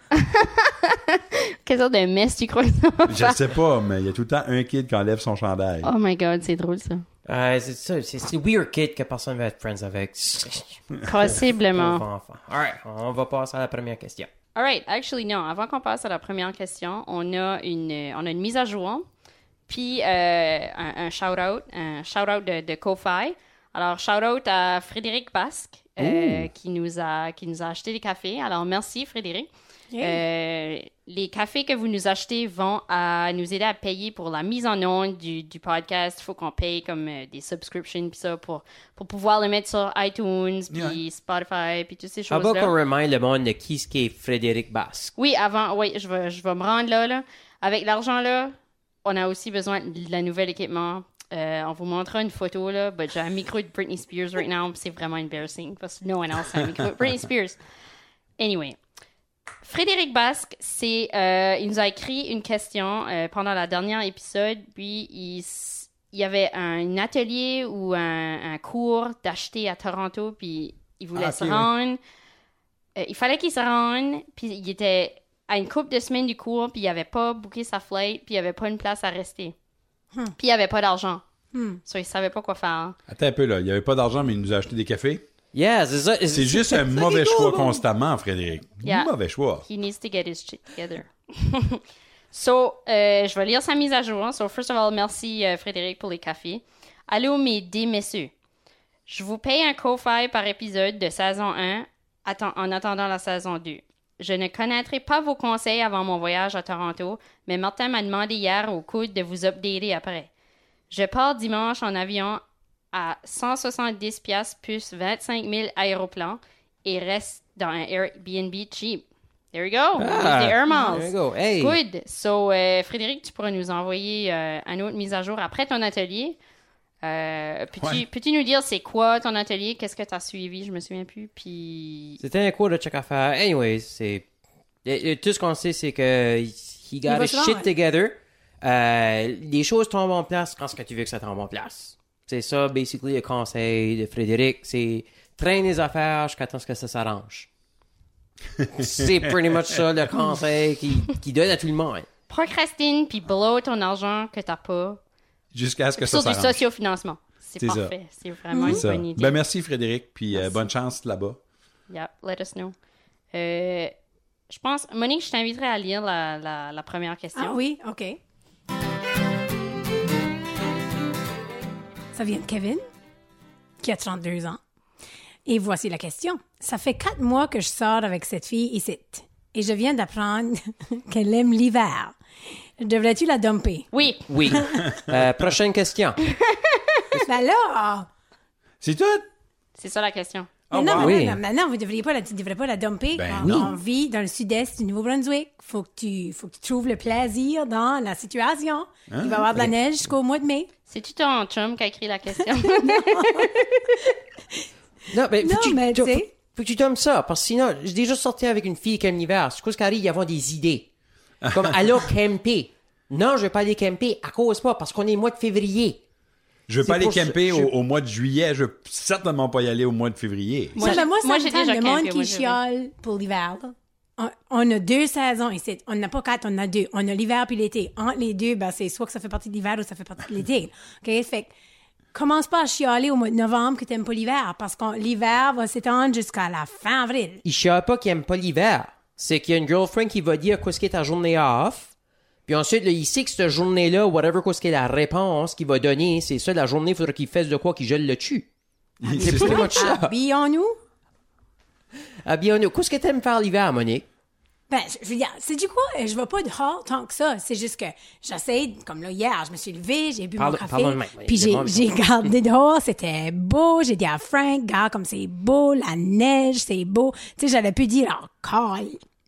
Quelle sorte de mess tu crois que ça va Je faire? sais pas, mais il y a tout le temps un kid qui enlève son chandail. Oh my god, c'est drôle ça. Euh, c'est ça, c'est c'est weird kid que personne veut être friends avec. Possiblement. Pauvre enfant. All right, on va passer à la première question. Alright, actually, non. Avant qu'on passe à la première question, on a une, euh, on a une mise à jour, puis euh, un, un shout-out, un shout-out de, de Ko-Fi. Alors, shout-out à Frédéric Basque, euh, qui, nous a, qui nous a acheté des cafés. Alors, merci Frédéric. Euh, les cafés que vous nous achetez vont à nous aider à payer pour la mise en onde du, du podcast. Il faut qu'on paye comme euh, des subscriptions puis ça pour, pour pouvoir le mettre sur iTunes, puis Ouais. Spotify, puis toutes ces En choses-là. bas qu'on remind le monde de qui ce qui est Frédéric Basque. Oui, avant, oui, je vais, je vais me rendre là, là. Avec l'argent là, on a aussi besoin de la nouvelle équipement. Euh, on vous montrera une photo là, but j'ai un micro de Britney Spears right now, puis c'est vraiment embarrassing parce que no one else a un micro de Britney Spears. Anyway, Frédéric Basque, c'est, euh, il nous a écrit une question euh, pendant la dernière épisode, puis il, s- il y avait un atelier ou un, un cours d'acheter à Toronto, puis il voulait Ah, se ok, ouais. rendre. Euh, il fallait qu'il se rende, puis il était à une couple de semaines du cours, puis il avait pas booké sa flight, puis il avait pas une place à rester. Hmm. Puis il avait pas d'argent. So, il savait pas quoi faire. Attends un peu, là. Il n'y avait pas d'argent, mais il nous a acheté des cafés. Yeah, c'est ça. C'est juste un mauvais choix constamment, Frédéric. Yeah. Mauvais choix. He needs to get his shit together. so, euh, je vais lire sa mise à jour. So, first of all, merci euh, Frédéric pour les cafés. Allô, mes des messieurs. Je vous paye un co-file par épisode de saison 1 atten- en attendant la saison 2. Je ne connaîtrai pas vos conseils avant mon voyage à Toronto, mais Martin m'a demandé hier au coude de vous updater après. Je pars dimanche en avion à 170 pièces plus 25 000 aéroplans et reste dans un Airbnb cheap. There you go. Ah, There's the Air Miles. There you go. Hey. Good. So, euh, Frédéric, tu pourras nous envoyer euh, un autre mise à jour après ton atelier. Euh, peux-tu, Ouais. peux-tu nous dire c'est quoi ton atelier? Qu'est-ce que tu as suivi? Je me souviens plus. Puis. C'était un cours de check à faire. Anyway, c'est. et- et Tout ce qu'on sait, c'est que he got va his se shit rendre. together. Euh, les choses tombent en place quand ce que tu veux que ça tombe en place. C'est ça, basically, le conseil de Frédéric. C'est traîne les affaires jusqu'à temps que ça s'arrange. c'est pretty much ça le conseil qu'il qui donne à tout le monde. Procrastine, puis blow ton argent que t'as pas. Jusqu'à ce que ça Sur du s'arrange. sociofinancement. C'est C'est ça. parfait. C'est vraiment C'est une ça. bonne idée. Ben, merci Frédéric, puis euh, bonne chance là-bas. Yeah, let us know. Euh, je pense, Monique, je t'inviterai à lire la, la, la première question. Ah oui, OK. Ça vient de Kevin, qui a 32 ans. Et voici la question. Ça fait quatre mois que je sors avec cette fille ici. Et je viens d'apprendre qu'elle aime l'hiver. Devrais-tu la dumper? Oui. Oui. Euh, prochaine question. ben là! C'est tout? c'est ça la question. Oh, Mais non, wow. mais Oui. non, mais non, vous devriez pas la, tu devrais pas la dumper. Ben on, non. on vit dans le sud-est du Nouveau-Brunswick. Faut que tu, faut que tu trouves le plaisir dans la situation. Il va y avoir de la neige jusqu'au mois de mai. C'est-tu ton chum qui a écrit la question? Non, mais, Non, faut, que mais tu, tu sais. faut- faut que tu donnes ça, parce que sinon, j'ai déjà sorti avec une fille qui aime l'hiver. Je crois qu'elle arrive, y avoir des idées. Comme, alors, camper. Non, je vais pas aller camper, à cause pas, parce qu'on est mois de février. Je veux C'est pas aller pour ça- camper je- au, au mois de juillet. Je veux certainement pas y aller au mois de février. Moi, Ça, ben, j'ai- moi, ça moi, me j'ai tente, déjà le campé monde au qui mois de juillet. chiale pour l'hiver. là. On, on a deux saisons ici. On n'a pas quatre, on a deux. On a l'hiver puis l'été. Entre les deux, ben, c'est soit que ça fait partie de l'hiver ou ça fait partie de l'été. OK? Fait que commence pas à chialer au mois de novembre que t'aimes pas l'hiver parce que l'hiver va s'étendre jusqu'à la fin avril. Il chiale pas qu'il aime pas l'hiver. C'est qu'il y a une girlfriend qui va dire qu'est-ce qu'est ta journée off. Puis ensuite, là, il sait que cette journée-là, whatever, qu'est-ce qu'est la réponse qu'il va donner, c'est ça, la journée, il faudra qu'il fasse de quoi qu'il gèle le tue. C'est pretty much ça. Habillons-nous. Ah bien, qu'est-ce que t'aimes faire l'hiver, Monique? Ben, je, je veux dire, c'est du quoi? euh, Je vais pas dehors tant que ça. C'est juste que j'essaie, comme là, hier, je me suis levée, j'ai bu Parle- mon café. parle-moi de même, oui, Puis le j'ai, monde- j'ai gardé dehors, c'était beau. J'ai dit à Frank, gars, comme c'est beau, la neige, c'est beau. Tu sais, j'aurais pu dire, encore,